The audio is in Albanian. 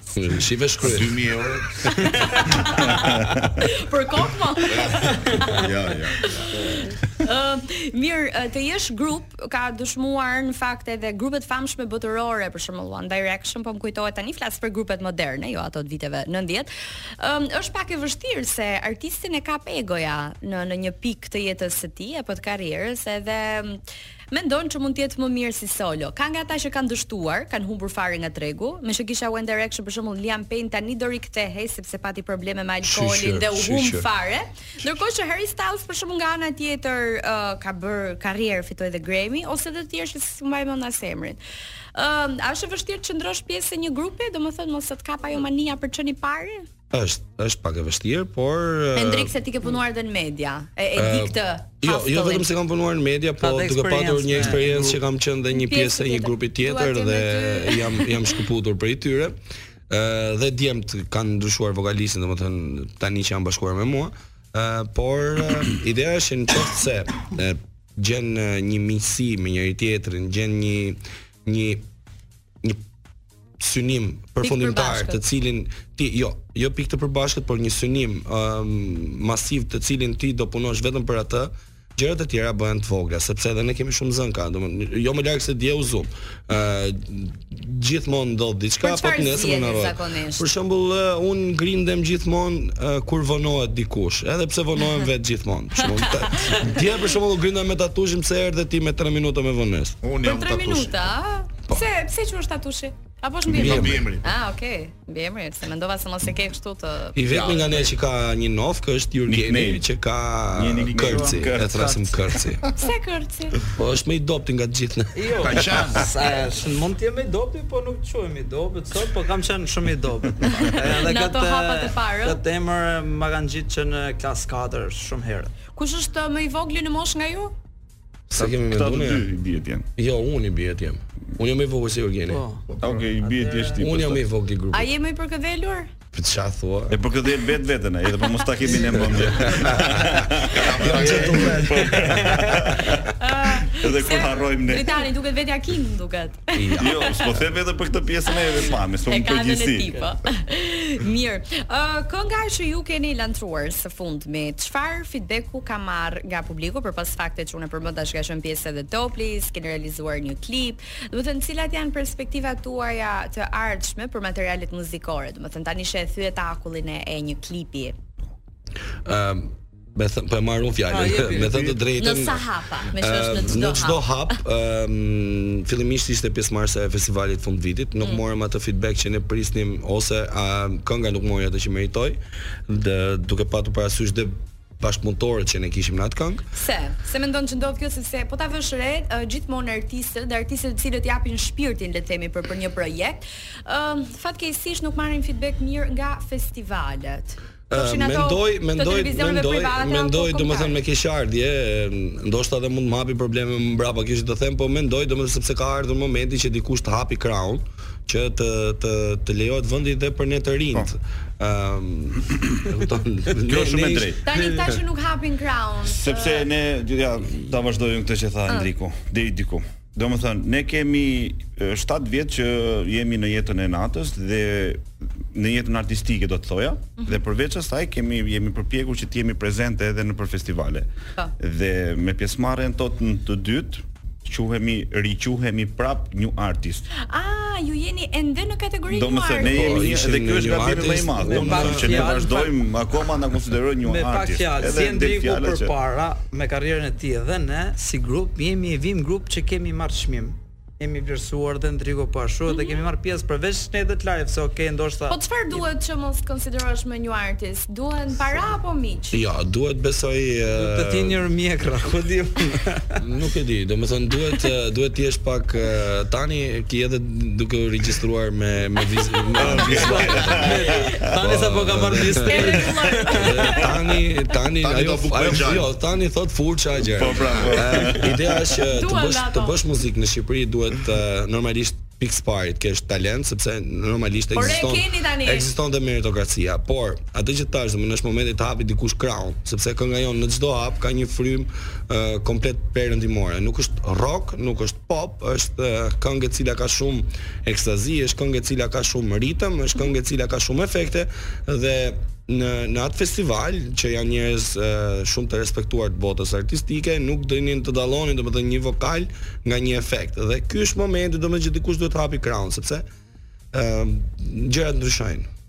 Shive shkryp. 2000 euro. për kokë mo? Ja, ja. Ë, Mirë, e, të jesh grup ka dëshmuar në fakt edhe grupet famshme botërore, për shembull One Direction, po më kujtohet tani flas për grupet moderne, jo ato të viteve 90. Ëm është pak e vështirë se artistin e kap egoja në në një pikë të jetës së tij apo të karrierës, edhe mm, mendon që mund të jetë më mirë si solo. Ka nga ata që kanë dështuar, kanë humbur fare nga tregu, me që kisha One Direction për shembull Liam Payne tani do rikthehej sepse pati probleme me alkoolin Shishe, dhe u humb shishe. fare. Ndërkohë që Harry Styles për shembull nga ana tjetër uh, ka bër karrierë, fitoi edhe Grammy ose të tjerë që s'u mbaj mend as emrin. Ëm, a është e vështirë të qëndrosh pjesë e një grupi, domethënë mos të të kap ajo mania për çeni parë? Është, është pak e vështirë, por ë, Hendrik se ti ke punuar edhe në media. E, e di këtë. Jo, jo hustle-in. vetëm se kam punuar në media, po Ka dhe duke patur eksperiencë një me- eksperiencë që kam qenë dhe një Pjesë pjesë e një tjetër. grupi Dua tjetër t'jem dhe me ty. jam jam shkëputur prej tyre. Ë dhe djemt kanë ndryshuar vokalistin, domethënë tani që janë bashkuar me mua. Ë por ë, ideja është në qoftë se ë, gjen ë, një miqësi me njëri tjetrin, gjen një një një synim përfundimtar, përbashkët. të cilin ti jo, jo pikë të përbashkët, por një synim um, masiv të cilin ti do punosh vetëm për atë, gjërat e tjera bëhen të vogla, sepse edhe ne kemi shumë zën ka, domethënë jo më lart se dje u zum. Ë gjithmonë ndodh diçka, Për po çfarë të nesër më zgjeni na zakonisht? Për shembull, ë, un grindem gjithmonë ë, kur vonohet dikush, edhe pse vonohem vetë gjithmonë. Për shembull, ta- dje për shembull u grindem me tatuzhin pse erdhe ti me 3 minuta me vonesë. Unë Për jam 3 tatush. minuta, a? Pse pse që është tatushi? Apo është Po. Mbi mbi emri. emri? Mbi emrin. Ah, okay. Mbi emri, se mendova se mos e ke kështu të I vetmi nga ne që ka një nofk është Jurgeni Nickname. që ka Një nickname. kërci, Kërc. e thrasim kërci. pse kërci? Po është më i dopti nga të gjithë ne. Jo, Ka qenë. sa është, mund të jem i dobët, po nuk quhem i dobët sot, po kam qenë shumë i dobët. Edhe Në ato hapat e parë. Këtë emër ma kanë gjitë që në klasë 4 shumë herë. Kush është uh, më i vogli në moshë nga ju? Se kemi Këta të menduar. dy ne? i bie janë. Jo, unë i bie jam. Unë jam i vogël si Jurgeni. Po. Okej, i bie ti është ti. Unë jam pastaj. i vogël i A grupit. je më i përkëdhelur? Për çfarë thua? E për këtë vetë vetën ai, edhe po mos ta kemi në mendje. Edhe kur harrojmë ne. Britani duket vetja King duket. Ja. Jo, s'po them edhe për këtë pjesën e vetë pamës, po E më ka në e përgjithsi. tipa. Mirë. Ë kënga që ju keni lantruar së fundmi, çfarë feedbacku ka marr nga publiku përpas faktit që unë e përmend tash ka qenë pjesë edhe Toplis, keni realizuar një klip. Do të thënë cilat janë perspektivat tuaja të ardhshme për materialet muzikore? Do të thënë tani she e thyet akullin e, e një klipi Ëm me thënë, po e marr unë A, fjalën. jepi, Me thënë të drejtën. në sa hapa, me që është në Ëm, Ehm, në çdo çdo hap. hap, ëm fillimisht ishte pjesëmarrëse e festivalit fund vitit, nuk Mm. morëm atë feedback që ne prisnim ose a, kënga nuk mori atë që meritoi, dhe duke patur parasysh dhe bashkëpunëtorët që ne kishim në atë këngë. Pse? Se mendon që ndodh kjo sepse po ta vësh re uh, gjithmonë artistët dhe artistët të cilët japin shpirtin le të themi për për një projekt, ë fatkeqësisht nuk marrin feedback mirë nga festivalet. Ë, Qofshin ato ehm, mendoj, të mendoj, televizioneve mendoj, private po apo mendoj, kombëtare. domethënë me keqardje, e, ndoshta edhe mund të hapi probleme më mbrapa kish të them, po mendoj domethënë sepse ka ardhur momenti që dikush të hapi kraun, që të të të lejohet vendi edhe për ne të rinjt. Ëm, e kupton? Po. Kjo Ne- është shumë ne e ish- drejtë. Tani këta që nuk hapin crown. Sepse ne ja ta vazhdojmë këtë që tha Andriku deri diku. Domethënë, ne kemi e, 7 vjet që jemi në jetën e natës dhe në jetën artistike do të thoja, dhe përveç asaj kemi jemi përpjekur që të jemi prezente edhe në për festivale. Po. Dhe me pjesëmarrjen tot në të dytë quhemi riquhemi prap new artist. Ah, ju jeni ende në kategorinë Do më thënë, ne juar. Po, jemi një, ishim dhe ky është një gabimi më i artist, madh. me Do më pak thënë që ne fjalë, vazhdojmë akoma na konsiderojnë një Me pak artist. fjalë, si edhe del Endriku fjala që- përpara me karrierën e tij dhe ne si grup jemi e vim grup që kemi marrë çmim. Jemi vlerësuar dhe Endriku po ashtu dhe kemi marrë pjesë përveç ne dhe Klari, pse okay, ndoshta Po çfarë duhet që mos konsiderosh më një artist? Duhen para apo miq? Ja, Jo, duhet besoj eh, të ti një mjekra, ku di. unë. Nuk e di, domethënë duhet eh, duhet të jesh pak eh, tani ki edhe duke u regjistruar me me viz me Tani sa po ka marrë listën. Edhe vëllai. tani tani Tani do ajo bukë ajo gjan. jo, tani thot furça gjë. Po, pra, po. Eh, Ideja është që të Duan bësh ato. të bësh muzikë në Shqipëri duhet eh, normalisht pikë spari të kesh talent sepse normalisht Por e ekziston keni tani. ekziston dhe meritokracia, por atë që tash domun është momenti të hapi dikush crown, sepse kënga jon në çdo hap ka një frym eh, komplet perëndimore. Nuk është rock, nuk është pop, është eh, këngë e cila ka shumë ekstazi, është këngë e cila ka shumë ritëm, është këngë e cila ka shumë efekte dhe në në atë festival që janë njerëz e, shumë të respektuar të botës artistike, nuk dënin të dallonin domethënë një vokal nga një efekt. Dhe ky është momenti domethënë që dikush duhet të hapi krahun, sepse ë gjërat ndryshojnë.